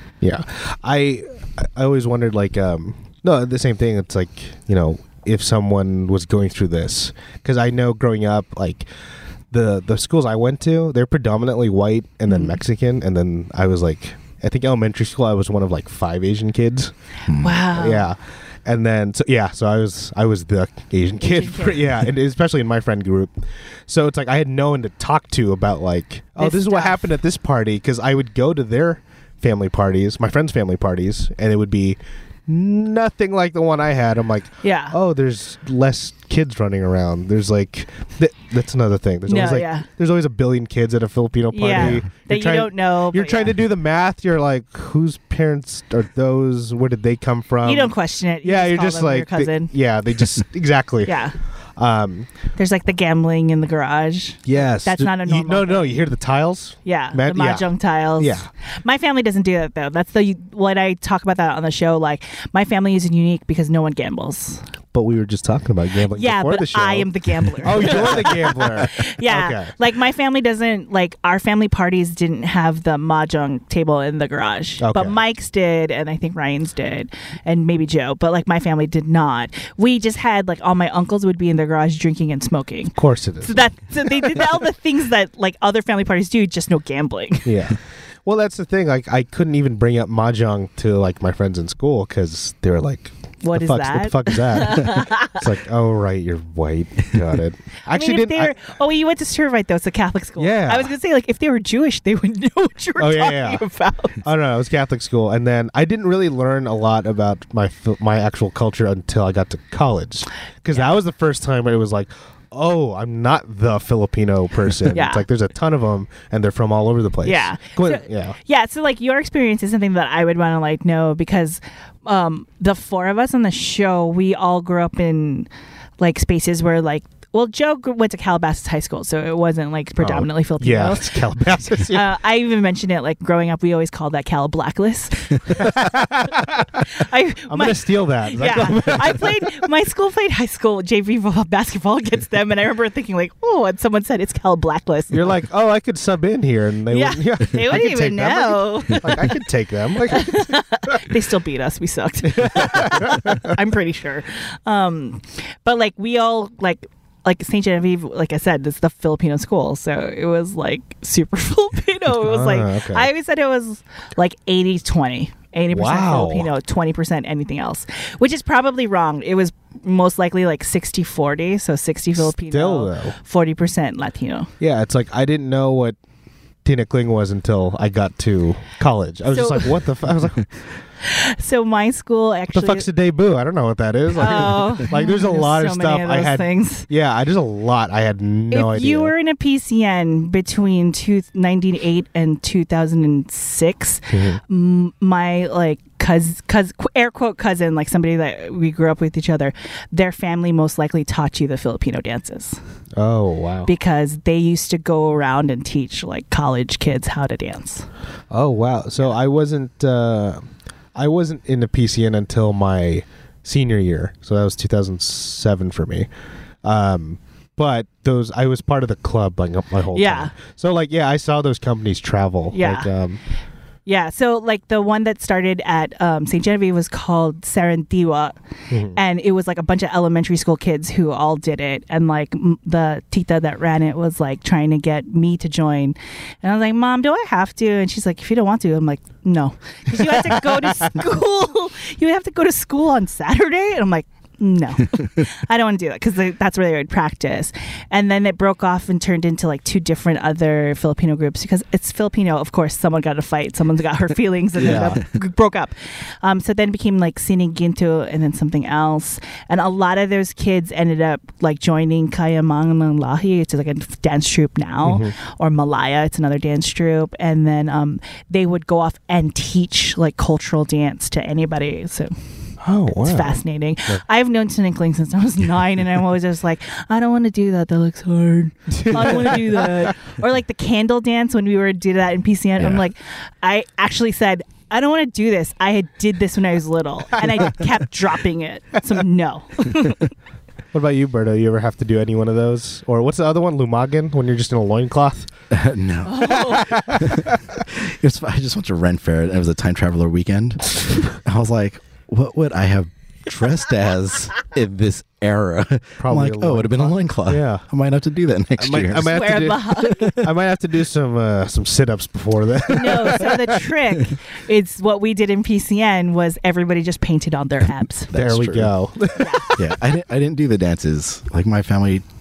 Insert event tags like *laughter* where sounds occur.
Yeah, I I always wondered like um no the same thing. It's like you know if someone was going through this because I know growing up like the the schools I went to they're predominantly white and then Mexican and then I was like I think elementary school I was one of like five Asian kids. wow Hmm. Yeah. And then so yeah, so I was I was the Asian kid, Asian kid. yeah, and especially in my friend group. So it's like I had no one to talk to about like, oh, This this, is what stuff. happened at this party because I would go to their family parties, my friends' family parties, and it would be nothing like the one I had. I'm like, yeah oh, there's less kids running around. There's like th- that's another thing. There's No, always like yeah. there's always a billion kids at a Filipino party. Yeah, You're that you trying- don't know, You're but trying yeah. to do the math. You're like, whose parents are those? Where did they come from? you don't question it You um, yeah, you're call just them like your they- cousin yeah, *laughs* they just exactly. yeah Um. there's like the gambling in the garage Yes. That's th- not a you- normal no, no. You hear the tiles. Yeah, Ma- the yeah. mahjong tiles. Yeah. my family doesn't do that though. That's the what I talk about that on the show. Like my family is unique because no one gambles. But we were just talking about gambling yeah, before but the show. I am the gambler. *laughs* Oh, you're the gambler. *laughs* yeah, Okay. like my family doesn't like our family parties didn't have the mahjong table in the garage, Okay. but Mike's did, and I think Ryan's did, and maybe Joe. But like my family did not. We just had like all my uncles would be in the garage drinking and smoking. Of course it is. So that so they did all *laughs* the things that like other family parties do, just no gambling. yeah. Well, that's the thing. Like, I couldn't even bring up mahjong to like my friends in school because they were like, What the is fuck's- that? What the fuck is *laughs* that? *laughs* it's like, oh right, you're white. Got it. I mean, Actually, if they didn't. I- were, oh, you went to Servite though, it's a Catholic school. Yeah. I was gonna say like if they were Jewish, they would *laughs* know what you were Oh, talking yeah, about. I don't know. It was Catholic school, and then I didn't really learn a lot about my f- my actual culture until I got to college, because that was the first time where it was like, oh, I'm not the Filipino person. Yeah. It's like there's a ton of them, and they're from all over the place. Yeah. Go So, ahead- yeah. Um, Yeah. So like your experience is something that I would want to like know because um the four of us on the show, we all grew up in like spaces where like well, Joe gr- went to Calabasas High School, so it wasn't like predominantly Filipino. Oh, Yeah, *laughs* it's Calabasas. Yeah. *laughs* Uh, I even mentioned it like growing up. We always called that Cal *laughs* a blacklist. *laughs* I, I'm my- gonna steal that. It's like, *laughs* oh, yeah, I played. My school played high school JV vo- *laughs* basketball against them, and I remember thinking like, "Oh!" And someone said, "It's Cal Blacklist." You're like, oh, I could sub in here, and *laughs* they yeah, wouldn't. Yeah, *laughs* they I wouldn't could take even them. I could- know. Like I could take them. Like I could- they still beat us. We sucked. *laughs* I'm pretty sure. Um, but like we all like like Saint Genevieve, like I said, it's the Filipino school, so it was like super *laughs* Filipino. It was Ah, like okay. I always said it was like 80 20. 80% Wow. Filipino, 20% anything else, which is probably wrong. It was most likely like 60 40, so 60 Filipino, Still, though. 40% Latino. yeah, it's like I didn't know what Tina Kling was until I got to college. I was just So- like, what the? F-? I was like, what So my school the actually. fuck's a debut? I don't know what that is. Like, Oh. *laughs* like, there's a lot so of many stuff of I those had. things. Yeah, I, there's a lot I had no if idea. you were in a PCN between two, 98 and 2006, Mhm. m- my like cuz cuz air quote cousin, like somebody that we grew up with each other, their family most likely taught you the Filipino dances *laughs* oh wow. because they used to go around and teach like college kids how to dance. oh wow. So I wasn't. Uh, I wasn't in the PCN until my senior year. So that was 2007 for me. Um, but those I was part of the club like my whole time. Yeah. So like yeah, I saw those companies travel. Yeah. Like, um, Yeah, so like the one that started at um, St. Genevieve was called Sarandiwa, and it was like a bunch of elementary school kids who all did it. And like m- the tita that ran it was like trying to get me to join, and I was like, "Mom, do I have to?" And she's like, "If you don't want to," I'm like, "No, because you have to go to school. you would have to go to school on Saturday," and I'm like. No, *laughs* I don't want to do that because that's where they would practice. And then it broke off and turned into like two different other Filipino groups because it's Filipino, of course. Someone got in a fight, someone's got her *laughs* feelings, and Yeah. ended up, g- broke up. Um, so then it became like Sini Ginto and then something else. And a lot of those kids ended up like joining Kaya Mangang Lahi, it's like a dance troupe now, or Malaya, it's another dance troupe. And then um, they would go off and teach like cultural dance to anybody. So oh wow. it's fascinating. I've known Tinkling since I was nine, and I'm always just like, I don't want to do that. That looks hard. I don't want to do that. Or like the candle dance when we were did that in PCN. I'm Yeah. like, I actually said. I don't want to do this. I had did this when I was little, and I kept dropping it. So no, What about you, Berto? You ever have to do any one of those? Or what's the other one? Lumagan, when you're just in a loincloth? *laughs* no. It was, I just went to Ren Fair. It was a time traveler weekend. I was like, what would I have dressed as in this era? Probably I'm like, a oh, it would have been a loincloth. Yeah. I might have to do that next I might- year. I might- have to wear do- the *laughs* hug. I might have to do some uh, some sit ups before *laughs* that. No, so the trick is what we did in PCN was everybody just painted on their abs. there That's we true. go. yeah, I didn't, I didn't do the dances. Like my family,